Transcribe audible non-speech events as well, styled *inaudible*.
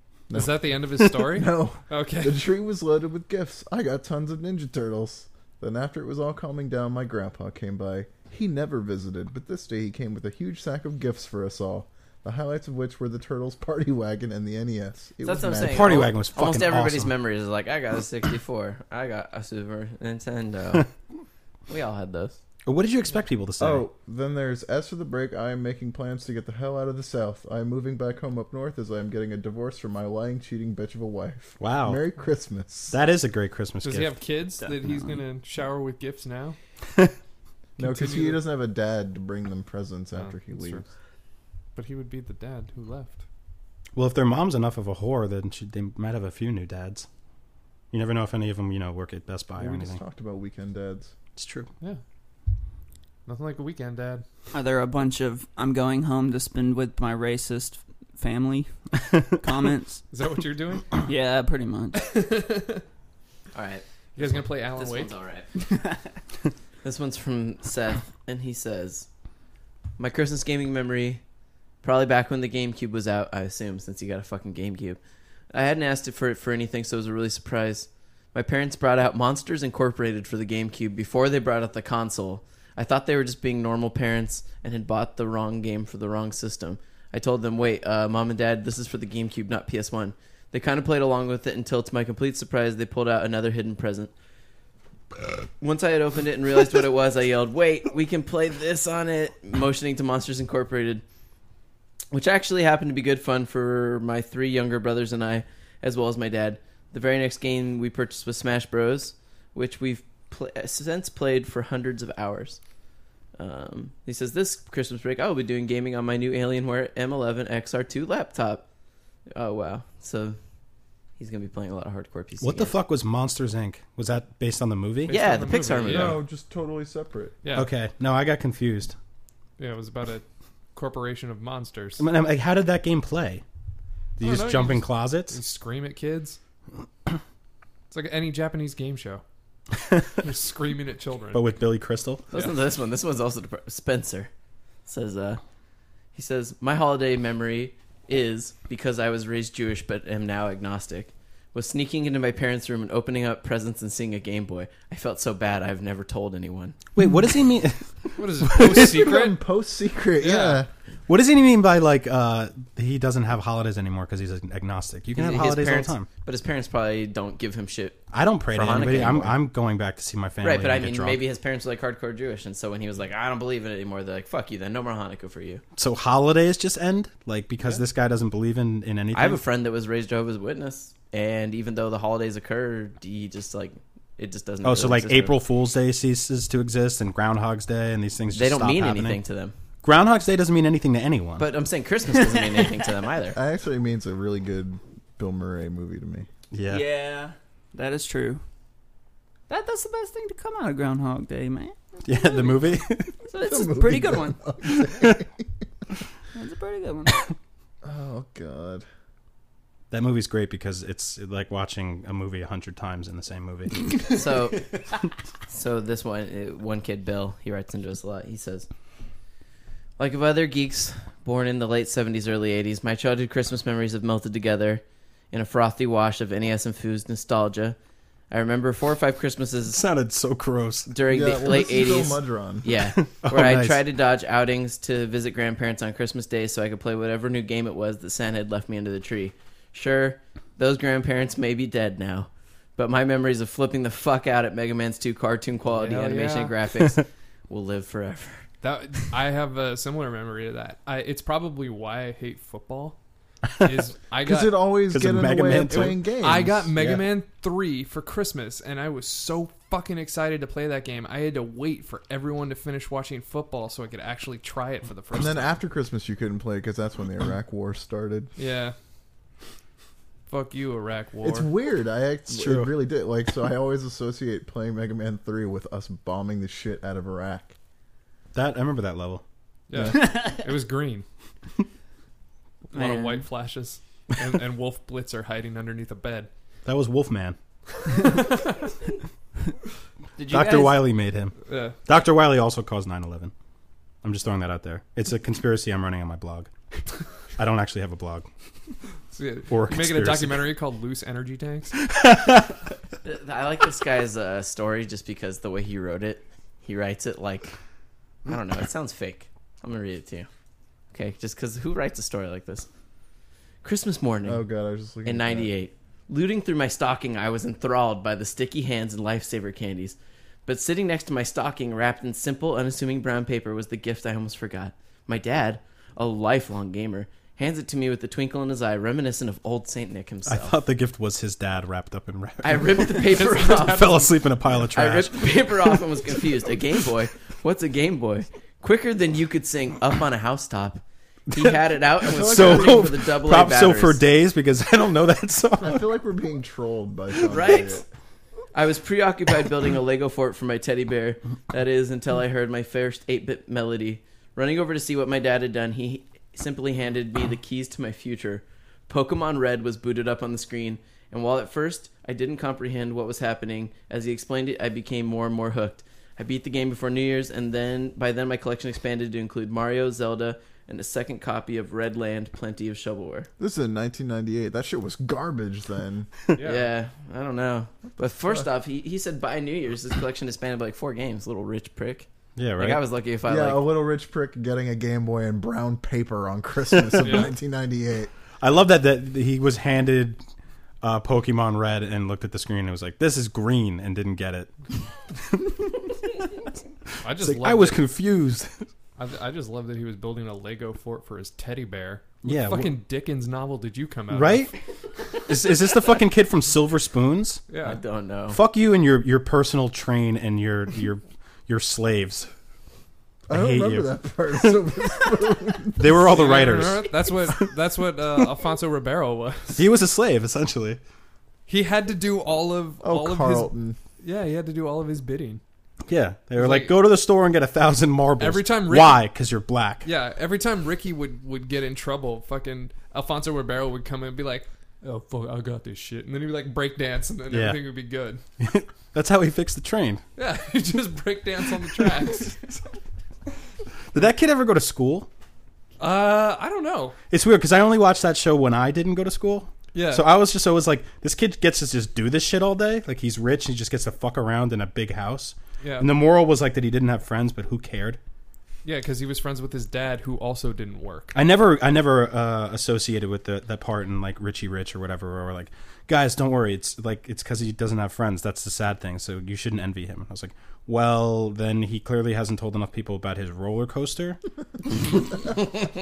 Is that the end of his story? No, the Okay. tree was loaded with gifts. I got tons of Ninja Turtles. Then, after it was all calming down, my grandpa came by. He never visited, but this day he came with a huge sack of gifts for us all. The highlights of which were the Turtles' *laughs* party wagon and the NES. So It that's was what I'm magic. saying. Party Al- Wagon was fucking almost everybody's awesome. memories is like I got a 64, I got a *laughs* Super Nintendo. we all had those. What did you expect people to say? Oh, then there's as for the break, I am making plans to get the hell out of the South. I am moving back home up north as I am getting a divorce from my lying, cheating bitch of a wife. wow. Merry Christmas. that is a great Christmas Does gift. he have kids that he's Definitely. gonna shower with gifts now? no, because Continue he the- doesn't have a dad to bring them presents Oh, after he that's true. leaves. But he would be the dad who left. Well, if their mom's enough of a whore, then she, they might have a few new dads. You never know if any of them, you know, work at Best Buy Yeah, or we anything. just talked about weekend dads. It's true. Yeah. Nothing like a weekend, Dad. Are there a bunch of "I'm going home to spend with my racist *laughs* family" comments? Is that what you're *laughs* doing? yeah, pretty much. All right. You guys gonna play Alan this Wake? one's all right. *laughs* this one's from Seth, and he says, "My Christmas gaming memory, probably back when the GameCube was out. I assume since you got a fucking GameCube. I hadn't asked it for for anything, so it was a really surprise. My parents brought out Monsters Incorporated for the GameCube before they brought out the console. I thought they were just being normal parents and had bought the wrong game for the wrong system. I told them, wait, uh, mom and dad, this is for the GameCube, not PS1. They kind of played along with it until, to my complete surprise, they pulled out another hidden present. Once I had opened it and realized what it was, I yelled, Wait, we can play this on it, motioning to Monsters Incorporated, which actually happened to be good fun for my three younger brothers and I, as well as my dad. The very next game we purchased was Smash Bros., which we've pl- since played for hundreds of hours. Um, he says, This Christmas break, I will be doing gaming on my new Alienware M11 XR2 laptop. Oh, wow. So he's going to be playing a lot of hardcore PC. What the games. fuck was Monsters Inc? Was that based on the movie? Based Yeah, on the Pixar movie. Yeah. No, just totally separate. Yeah. Okay. No, I got confused. Yeah, it was about a corporation of monsters. I mean, I'm like, how did that game play? Do you Oh, just no, you jump in just- You closets? scream at kids. It's like any Japanese *laughs* game show. You're screaming at children. But with Billy Crystal? Listen to this one. This one's also dep- Spencer says. Uh, he says my holiday memory is because I was raised Jewish but am now agnostic. Was sneaking into my parents' room and opening up presents and seeing a Game Boy. I felt so bad. I've never told anyone. Wait, what does he *laughs* mean? What *laughs* is it? Post secret? Post secret, yeah. Yeah. What does he mean by like uh, he doesn't have holidays anymore because he's agnostic? You can His- have his holidays parents, all the time. But his parents probably don't give him shit. I don't pray to For Hanukkah anybody. I'm, anymore. I'm going back to see my family. right, but and I get mean, drunk. maybe his parents were like hardcore Jewish, and so when he was like, "I don't believe in it anymore," they're like, "Fuck you, then no more Hanukkah for you." so holidays just end like because this guy doesn't believe in in anything. I have a friend that was raised Jehovah's Witness, and even though the holidays occur, he just like it just doesn't. oh, so really like exist for him. April Fool's Day ceases to exist and Groundhog's Day and these things. Just they don't stop mean happening. Oh. anything to them. Groundhog's Day doesn't mean anything to anyone. But I'm saying Christmas doesn't mean anything to them either. *laughs* That actually means a really good Bill Murray movie to me. yeah. Yeah, that is true. That that's the best thing to come out of Groundhog Day, man. *laughs* yeah, the movie. *laughs* So it's The a movie pretty good one. *laughs* It's a pretty good one. Oh, God. That movie's great because it's like watching a movie a hundred times in the same movie. *laughs* So, so this one, uh, one kid, Bill, he writes into us a lot. He says, like of other geeks born in the late 70s, early 80s, my E childhood Christmas memories have melted together in a frothy wash of NES infused nostalgia. I remember four or five Christmases It sounded so gross. during the well, late this is Bill 80s. Mudron. Yeah, Oh, where I nice. tried to dodge outings to visit grandparents on Christmas Day so I could play whatever new game it was that Santa had left me under the tree. Sure, those grandparents may be dead now, but my memories of flipping the fuck out at Mega Man's 2 cartoon quality Hell animation yeah. and graphics will live forever. That I have a similar memory to that. I, it's probably why I *laughs* hate football. Is I Because got it always 'Cause get of in the Mega way Man of two. playing games. I got Mega Yeah. Man 3 for Christmas, and I was so fucking excited to play that game. I had to wait for everyone to finish watching football so I could actually try it for the first And then time. after Christmas, you couldn't play because that's when the Iraq War started. yeah. Fuck you, Iraq War. It's weird. I act- true. it really did. Like, so I always associate playing Mega Man Three with us bombing the shit out of Iraq. That I remember that level. *laughs* yeah. it was green. A lot of Man. white flashes. And, and Wolf Blitzer hiding underneath a bed. That *laughs* was Wolfman. Did you Doctor guys- Wiley made him. Yeah. Doctor Wiley also caused 9/11. I'm just throwing that out there. It's a conspiracy I'm running on my blog. *laughs* I don't actually have a blog. So, yeah, Or you're making a conspiracy. documentary called Loose Energy Tanks. I like this guy's uh, story just because the way he wrote it, he writes it like I don't know. It sounds fake. I'm gonna read it to you. Okay, just because who writes a story like this? Christmas Mm-hmm. morning Oh god, I was just looking in at that. '98, looting through my stocking, I was enthralled by the sticky hands and lifesaver candies. But sitting next to my stocking, wrapped in simple, unassuming brown paper, was the gift I almost forgot. My dad, a lifelong gamer, hands it to me with a twinkle in his eye, reminiscent of old Saint Nick I himself. thought the gift was his dad wrapped up in wrap. I ripped the *laughs* paper I off. fell asleep in a pile of I trash. ripped the paper off and was confused. A Game Boy? What's a Game Boy? Quicker than you could sing "Up on a Housetop." He had it out and was so searching for the double A props so for batteries. days because *laughs* I don't know that song. I feel like we're being trolled *laughs* by Sean Right? Elliott. I was preoccupied building a Lego fort for my teddy bear. That is until I heard my first 8-bit melody. Running over to see what my dad had done, he simply handed me the keys to my future. Pokemon Red was booted up on the screen, and while at first I didn't comprehend what was happening, as he explained it, I became more and more hooked. I beat the game before New Year's, and then by then my collection expanded to include Mario, Zelda, and a second copy of Red Land, plenty of shovelware. This is in 1998. That shit was garbage then. Yeah. I don't know. But first off, he, he said by New Year's his collection is spanned by like four games. Little rich prick. Yeah, oh, right. Like I was lucky if I yeah, a like. little rich prick getting a Game Boy and brown paper on Christmas of *laughs* Yeah. 1998. I love that that he was handed uh, Pokemon Red and looked at the screen and was like, "This is green," and didn't get it. I *laughs* It's just like, loved I was *laughs* it. confused. I, I just love that he was building a Lego fort for his teddy bear. What Yeah, fucking Dickens novel did you come out of? right? is, is this the fucking kid from Silver Spoons? Yeah. I don't know. Fuck you and your your personal train and your your your slaves. I, I don't hate remember you. that part. *laughs* So They were all the You remember *laughs* writers. that? That's what that's *laughs* what uh, Alfonso Ribeiro was. He was a slave essentially. He had to do all of *laughs* all oh, of Carlton. his yeah, he had to do all of his bidding. Yeah, they were It's like, like- "Go to the store and get a thousand marbles." Every time Rick- why? Because you're black. Yeah, every time Ricky would would get in trouble, fucking Alfonso Ribeiro would come in and be like, "Oh fuck, I got this shit," and then he'd be like break dance, and then Yeah. everything would be good. That's how he fixed the train. Yeah, *laughs* he just break dance on *laughs* the tracks. Did that kid ever go to school? uh, I don't know. It's weird because I only watched that show when I didn't go to school. Yeah, So I was just always like, this kid gets to just do this shit all day. Like he's rich and he just gets to fuck around in a big house. yeah, And the moral was like that he didn't have friends, but who cared? yeah, because he was friends with his dad, who also didn't work. I never, I never uh, associated with the, that part in like Richie Rich or whatever, or like, guys, don't worry, it's like it's because he doesn't have friends. That's the sad thing. So you shouldn't envy him. I was like, well, then he clearly hasn't told enough people about his roller coaster, *laughs*